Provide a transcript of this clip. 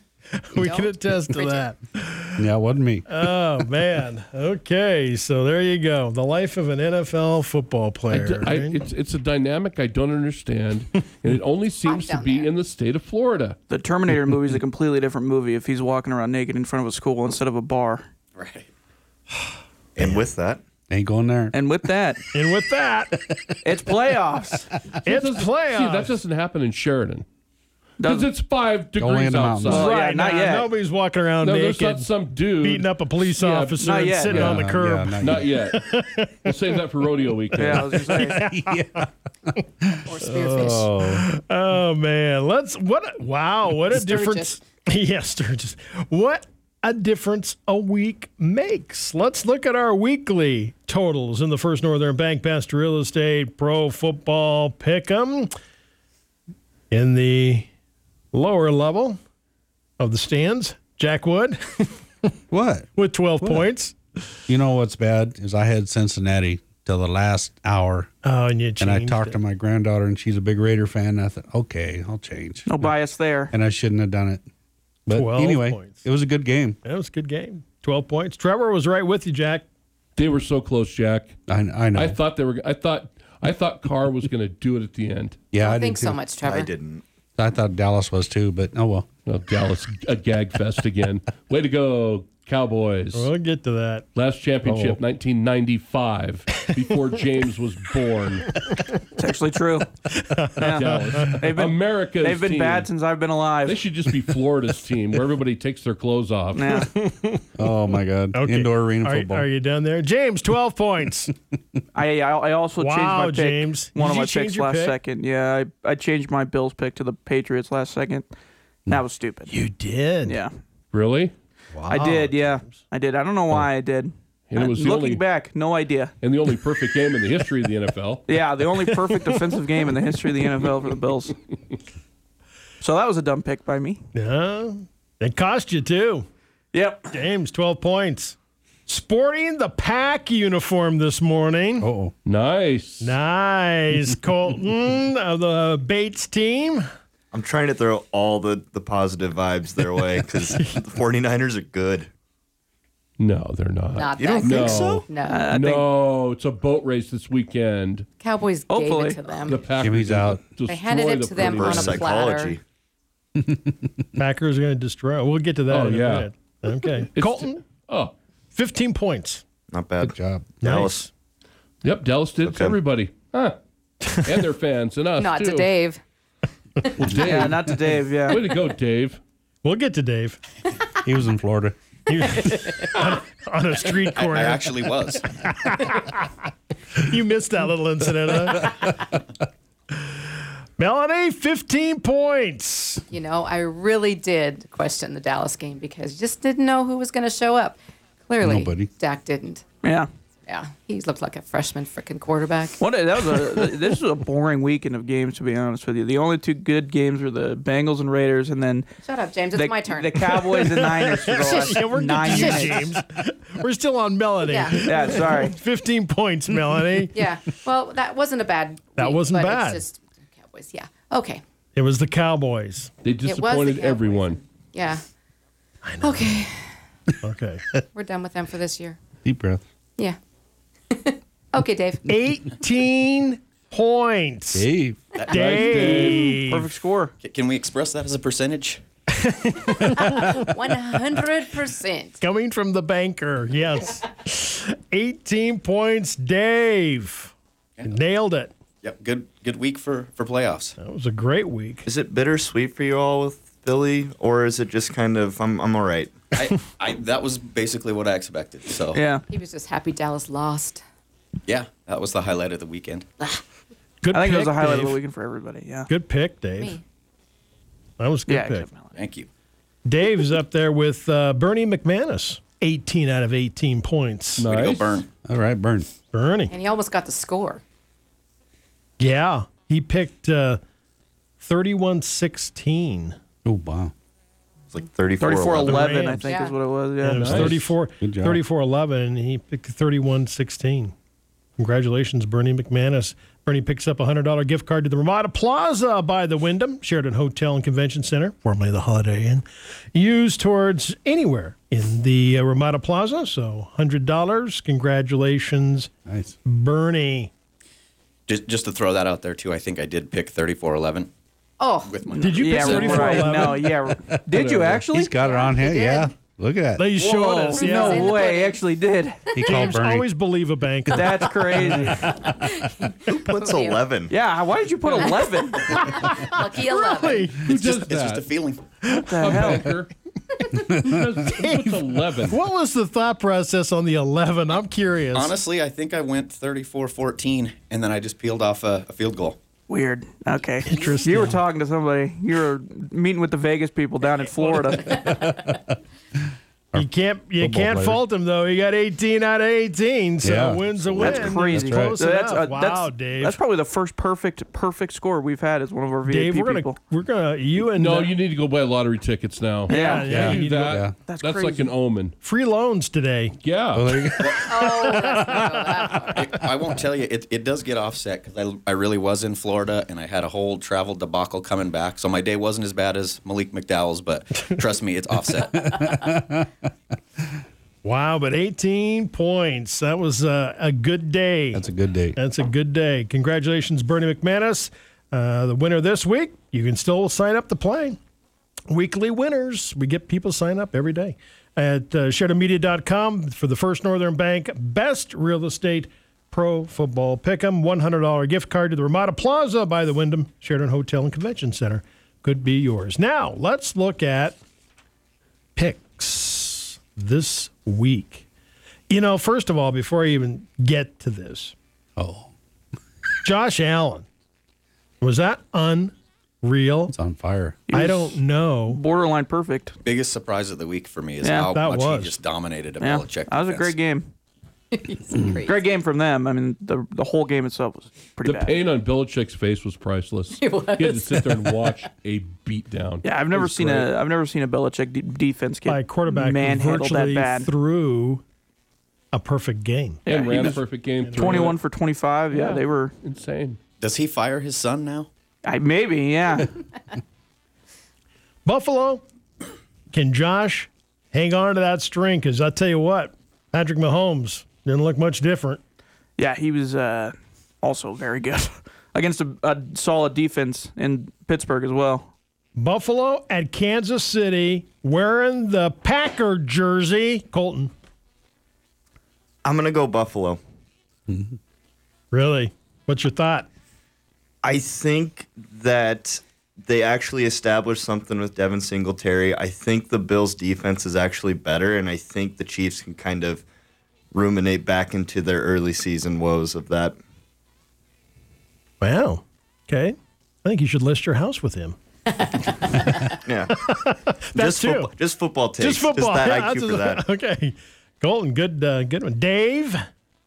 we can Don't attest to that. Yeah, it wasn't me. Oh man. Okay, so there you go. The life of an NFL football I player. d- I- right? it's, it's a dynamic I don't understand, and it only seems to down be there. in the state of Florida. The Terminator movie is a completely different movie if he's walking around naked in front of a school instead of a bar. Right. And with that, Ain't going there. And with that, and with that, it's playoffs. it's playoffs. See, that doesn't happen in Sheridan because Doesn't- it's five land degrees in the mountains. outside. Well, yeah, not now, yet. Nobody's walking around No, there's naked, not some dude beating up a police Yeah, officer, not and yet. sitting Yeah, on the no, curb. Uh, yeah, not Not yet. yet. we'll save that for rodeo weekend. yeah, I was gonna say. or spearfish. Oh man, let's what? a- Wow, what a Sturgis. difference! Yes, Sturgis. What a difference a week makes. Let's look at our weekly totals in the First Northern Bank Best Real Estate Pro Football Pick'em in the lower level of the stands. Jack Wood What? with twelve points. You know what's bad is I had Cincinnati till the last hour, Oh, and you and I changed talked it. to my granddaughter, and she's a big Raider fan. And I thought, okay, I'll change, No bias there. and I shouldn't have done it. But 12 anyway, points. it was a good game. That was a good game. Twelve points. Trevor was right with you, Jack. They were so close, Jack. I, I know. I thought they were. I thought. I thought Carr was going to do it at the end. yeah, I I, don't did think so too. much, Trevor. I didn't. I thought Dallas was too, but oh well. Well, Dallas a gag fest again. Way to go, Cowboys! We'll get to that. Last championship, Oh. 1995, before James was born. It's actually true. Dallas. They've been America's Oh, they've been team. bad since I've been They alive. should just be Florida's team, where everybody takes their clothes off. Yeah. Oh my God! Okay. Indoor arena Are- football. Are you done there, James? Twelve points. I I I also changed Wow, my pick. James. One Did of you my change picks your last pick? second. Yeah, I, I changed my Bills pick to the Patriots last second. That was stupid. You did. Yeah. Really? I did, yeah. I did. I don't know why I did. And it Uh, was the Looking only- back, no idea. And the only perfect game in the history of the NFL. Yeah, the only perfect offensive game in the history of the NFL for the Bills. So that was a dumb pick by me. Yeah. It cost you too. Yep. James, 12 points. Sporting the pack uniform this morning. Oh, Nice. Nice. Colton of the Bates team. I'm trying to throw all the, the positive vibes their way because the 49ers are good. No, they're not. Not You don't that think good. so? No. I think- no, it's a boat race this weekend. Cowboys gave Hopefully. it to them. The Packers Jimmy's out. destroy handed it the to them on Reverse a Patriots. platter. psychology. Packers are going to destroy. We'll get to that Oh, in yeah. a minute. Okay. It's- Colton, Oh, 15 points. Not bad. good job. Dallas. yep. Dallas did it to Okay. everybody. Huh. And their fans and us. Not too. to Dave. Well, Dave. Yeah, not to Dave. Yeah. Way to go, Dave. We'll get to Dave He was in Florida. You- on, on a street I corner. actually was. You missed that little incident, huh? Melanie, 15 points. You know, I really did question the Dallas game because you just didn't know who was going to show up. Clearly, Nobody. Dak didn't. Yeah. Yeah, he looked like a freshman freaking quarterback. What a, that was a this was a boring weekend of games to be honest with you. The only two good games were the Bengals and Raiders, and then Shut up, James. It's the, my turn. the Cowboys and Niners for the last Yeah, we're nine good to you, minutes. James. We're still on Melanie. yeah, Yeah, sorry. 15 points, Melanie. yeah. Well, that wasn't a bad. That week, wasn't but bad. It's just Cowboys. Yeah. Okay. It was the Cowboys. They was the disappointed Cowboys. everyone. Yeah. Okay, Okay. we're done with them for this year. Deep breath. Yeah. okay, Dave. 18 points. Dave. Dave. Perfect score. Can we express that as a percentage? One hundred percent. Coming from the banker. Yes. 18 points, Dave. Nailed it. Yep. Good. Good week for for playoffs. That was a great week. Is it bittersweet for you all with Philly, or is it just kind of I'm I'm all right? I, I that was basically what I expected. So Yeah. He was just happy Dallas lost. yeah, that was the highlight of the weekend. Good I think pick, it was the highlight Dave. of the weekend for everybody. Yeah. Good pick, Dave. Me. That was a good Yeah. pick. except Melanie. Thank you. Dave's up there with uh, Bernie McManus. 18 out of 18 points. Way to Nice. go, burn. All right, burn. Bernie. And he almost got the score. Yeah, he picked uh, 31 16. Oh, wow. It's like 34. 34 11, I Rams. think, Yeah. is what it was. Yeah. And it was Nice. 34, Good job. 34 11, and he picked 31 16. Congratulations, Bernie McManus. Bernie picks up a $100 gift card to the Ramada Plaza by the Wyndham Sheridan Hotel and Convention Center, formerly the Holiday Inn, used towards anywhere in the uh, Ramada Plaza. So $100. Congratulations, Nice. Bernie. Just, just to throw that out there too, I think I did pick 3411 Oh, with my. Did you pick Yeah, 34 right. 11? No, yeah. Did you actually? He's got it on hand. did. Yeah. Look at that. They showed us. Yeah. It's in No the way, pudding. actually did. He called James, Bernie. always believe a banker. That's crazy. What's 11? Yeah, why did you put 11? What lucky 11. Really? Who does Just, that? it's just a feeling. the hell? banker. Who does- who puts 11? What was the thought process on the 11? I'm curious. Honestly, I think I went 34-14, and then I just peeled off a, a field goal. Weird. Okay. You were talking to somebody. You were meeting with the Vegas people down in Florida. You can't you football can't players. fault him though. He got 18 out of 18, so Yeah. wins a win. That's crazy. Close So that's, enough. uh, wow, that's- Dave. That's probably the first perfect perfect score we've had as one of our VIP Dave, we're gonna people. we're gonna you and No, uh, you need to go buy lottery tickets now. Yeah. Yeah, You you do do. that. Yeah. That's, That's like crazy. an omen. free loans today. Yeah. Oh, there you go. Oh, that's not going that far. I- I won't tell you. It, it does get offset because I, I really was in Florida and I had a whole travel debacle coming back. So my day wasn't as bad as Malik McDowell's, but trust me, it's offset. Wow, but 18 points. That was uh, a good day. That's a good date. That's a good day. Congratulations, Bernie McManus, uh, the winner this week. You can still sign up to play. Weekly winners. We get people sign up every day at uh, sharedmedia.com for the First Northern Bank Best Real Estate Pro Football Pick'em. $100 gift card to the Ramada Plaza by the Wyndham Sheridan Hotel and Convention Center could be yours. Now, let's look at picks this week. You know, first of all, before I even get to this, Oh, Josh Allen. Was that unreal? it's on fire. I don't know. Borderline perfect. Biggest surprise of the week for me is Yeah, how that much was. he just dominated a Yeah. Belichick. that was a defense. great game. He's crazy. Great game from them. I mean, the the whole game itself was pretty The bad. pain on Belichick's face was priceless. He had to sit there and watch a beatdown. Yeah, I've never seen a I've never seen a Belichick de- defense get By a quarterback who manhandled that virtually bad. through a perfect game. And Yeah, ran he a was perfect game. through Twenty-one it. for twenty-five. Yeah, Yeah. they were. Insane. Does he fire his son now? I, maybe. Yeah. Buffalo, can Josh hang on to that string? Because I tell you what, Patrick Mahomes didn't look much different. Yeah, he was uh, also very good against a, a solid defense in Pittsburgh as well. Buffalo at Kansas City wearing the Packer jersey. Colton, I'm going to go Buffalo. really? What's your thought? I think that they actually established something with Devin Singletary. I think the Bills' defense is actually better, and I think the Chiefs can kind of ruminate back into their early season woes of that. Wow. Okay. I think you should list your house with him. Yeah, That's just true. Football, just football takes. Just football. that Yeah, IQ that's- for that. Okay. Colton, good uh, good one. Dave,